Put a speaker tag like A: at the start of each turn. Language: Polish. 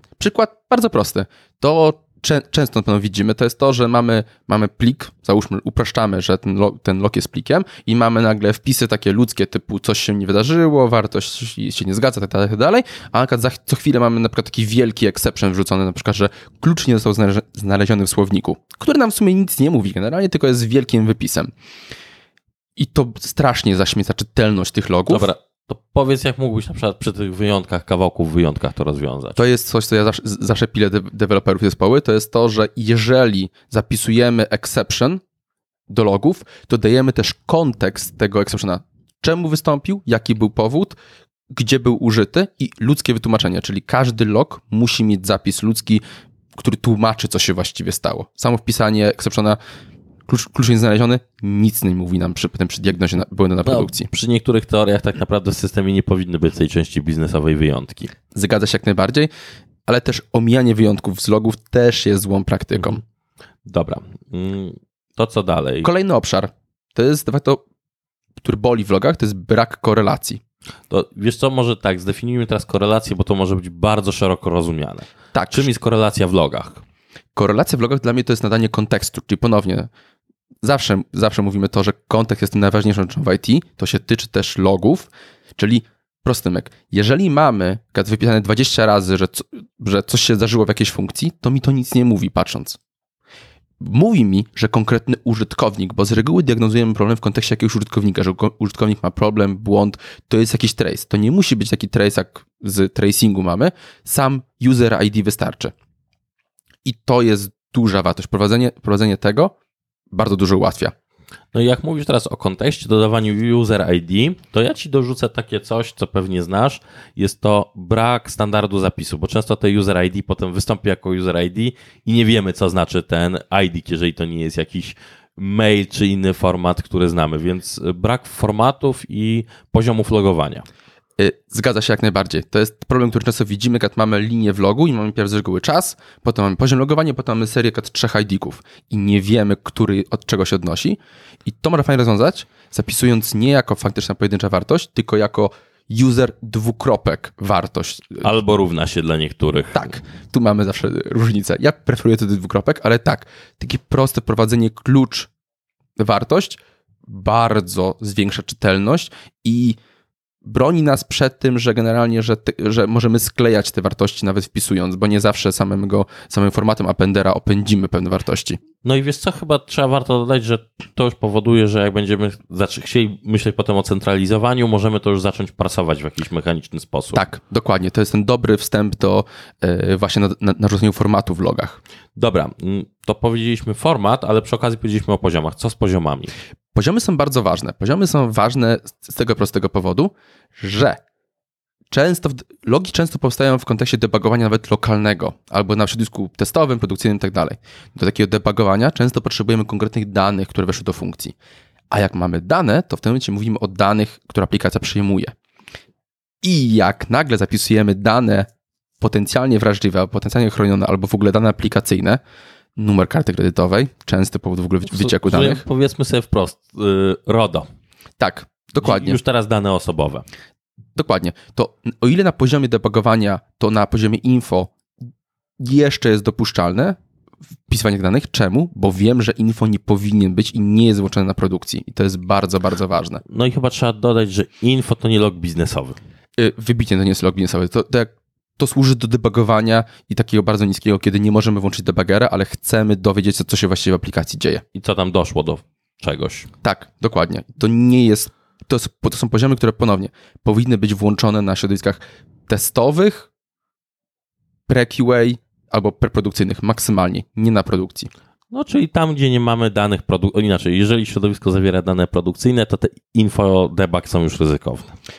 A: Przykład bardzo prosty. To często pewno widzimy, to jest to, że mamy, mamy plik, załóżmy, upraszczamy, że ten, lo, ten log jest plikiem i mamy nagle wpisy takie ludzkie typu coś się nie wydarzyło, wartość się nie zgadza, tak dalej, tak dalej, a na przykład co chwilę mamy na przykład taki wielki exception wrzucony, na przykład, że klucz nie został znaleziony w słowniku, który nam w sumie nic nie mówi generalnie, tylko jest wielkim wypisem. I to strasznie zaśmieca czytelność tych logów.
B: Dobra, to powiedz, jak mógłbyś na przykład przy tych wyjątkach, kawałków wyjątkach to rozwiązać.
A: To jest coś, co ja zawsze, zawsze pilę de deweloperów zespoły, to jest to, że jeżeli zapisujemy exception do logów, to dajemy też kontekst tego exceptiona. Czemu wystąpił, jaki był powód, gdzie był użyty i ludzkie wytłumaczenie, czyli każdy log musi mieć zapis ludzki, który tłumaczy, co się właściwie stało. Samo wpisanie exceptiona, klucz, klucz nie znaleziony, nic nie mówi nam przy, potem przy diagnozie na, błędu na produkcji.
B: No, przy niektórych teoriach tak naprawdę w systemie nie powinny być tej części biznesowej wyjątki.
A: Zgadza się jak najbardziej, ale też omijanie wyjątków z logów też jest złą praktyką.
B: Dobra, Mm, to co dalej?
A: Kolejny obszar to jest de facto, który boli w logach, to jest brak korelacji.
B: To wiesz co, może tak, zdefiniujmy teraz korelację, bo to może być bardzo szeroko rozumiane.
A: Tak,
B: Czym jest korelacja w logach?
A: korelacja w logach dla mnie to jest nadanie kontekstu, czyli ponownie zawsze, zawsze mówimy to, że kontekst jest najważniejszą rzeczą w IT, to się tyczy też logów, czyli prosty myk. Jeżeli mamy wypisane 20 razy, że, że coś się zdarzyło w jakiejś funkcji, to mi to nic nie mówi patrząc. Mówi mi, że konkretny użytkownik, bo z reguły diagnozujemy problem w kontekście jakiegoś użytkownika, że ko- użytkownik ma problem, błąd, to jest jakiś trace. To nie musi być taki trace, jak z tracingu mamy. Sam user ID wystarczy. I to jest duża wartość. Prowadzenie, prowadzenie tego bardzo dużo ułatwia.
B: No i jak mówisz teraz o kontekście, dodawaniu user ID, to ja ci dorzucę takie coś, co pewnie znasz. Jest to brak standardu zapisu, bo często te user ID potem wystąpi jako user ID i nie wiemy, co znaczy ten ID, jeżeli to nie jest jakiś mail czy inny format, który znamy, więc brak formatów i poziomów logowania.
A: Y, Zgadza się jak najbardziej. To jest problem, który często widzimy, jak mamy linię w logu i mamy pierw z reguły czas, potem mamy poziom logowania, potem mamy serię kat trzech ID-ków i nie wiemy, który od czego się odnosi. I to można fajnie rozwiązać, zapisując nie jako faktyczna pojedyncza wartość, tylko jako user dwukropek wartość.
B: Albo równa się dla niektórych.
A: Tak, tu mamy zawsze różnicę. Ja preferuję wtedy dwukropek, ale tak, takie proste prowadzenie klucz wartość bardzo zwiększa czytelność i broni nas przed tym, że generalnie, że, ty, że możemy sklejać te wartości nawet wpisując, bo nie zawsze samego, samym formatem appendera opędzimy pewne wartości.
B: No i wiesz co, chyba trzeba warto dodać, że to już powoduje, że jak będziemy chcieli myśleć potem o centralizowaniu, możemy to już zacząć prasować w jakiś mechaniczny sposób.
A: Tak, dokładnie. To jest ten dobry wstęp do yy, właśnie na, na, narzuceniu formatu w logach.
B: Dobra, mm, to powiedzieliśmy format, ale przy okazji powiedzieliśmy o poziomach. Co z poziomami?
A: Poziomy są bardzo ważne. Poziomy są ważne z tego prostego powodu, że często, logi często powstają w kontekście debugowania nawet lokalnego, albo na środowisku testowym, produkcyjnym i tak. Do takiego debugowania często potrzebujemy konkretnych danych, które weszły do funkcji. A jak mamy dane, to w tym momencie mówimy o danych, które aplikacja przyjmuje. I jak nagle zapisujemy dane potencjalnie wrażliwe, potencjalnie chronione, albo w ogóle dane aplikacyjne, numer karty kredytowej, częsty powód w ogóle wycieku danych.
B: Powiedzmy sobie wprost, yy, RODO.
A: Tak, dokładnie.
B: Już teraz dane osobowe.
A: Dokładnie. To o ile na poziomie debugowania, to na poziomie info jeszcze jest dopuszczalne wpisywanie danych. Czemu? Bo wiem, że info nie powinien być i nie jest włączone na produkcji. I to jest bardzo, bardzo ważne.
B: No i chyba trzeba dodać, że info to nie log biznesowy.
A: Wybitnie to nie jest log biznesowy. To, to jak to służy do debugowania i takiego bardzo niskiego, kiedy nie możemy włączyć debugera, ale chcemy dowiedzieć się, co się właściwie w aplikacji dzieje.
B: I co tam doszło do czegoś.
A: Tak, dokładnie. To nie jest, to, to są poziomy, które ponownie powinny być włączone na środowiskach testowych, pre-QA albo preprodukcyjnych maksymalnie, nie na produkcji.
B: No, czyli tam, gdzie nie mamy danych produkcyjnych, inaczej, jeżeli środowisko zawiera dane produkcyjne, to te info debug są już ryzykowne.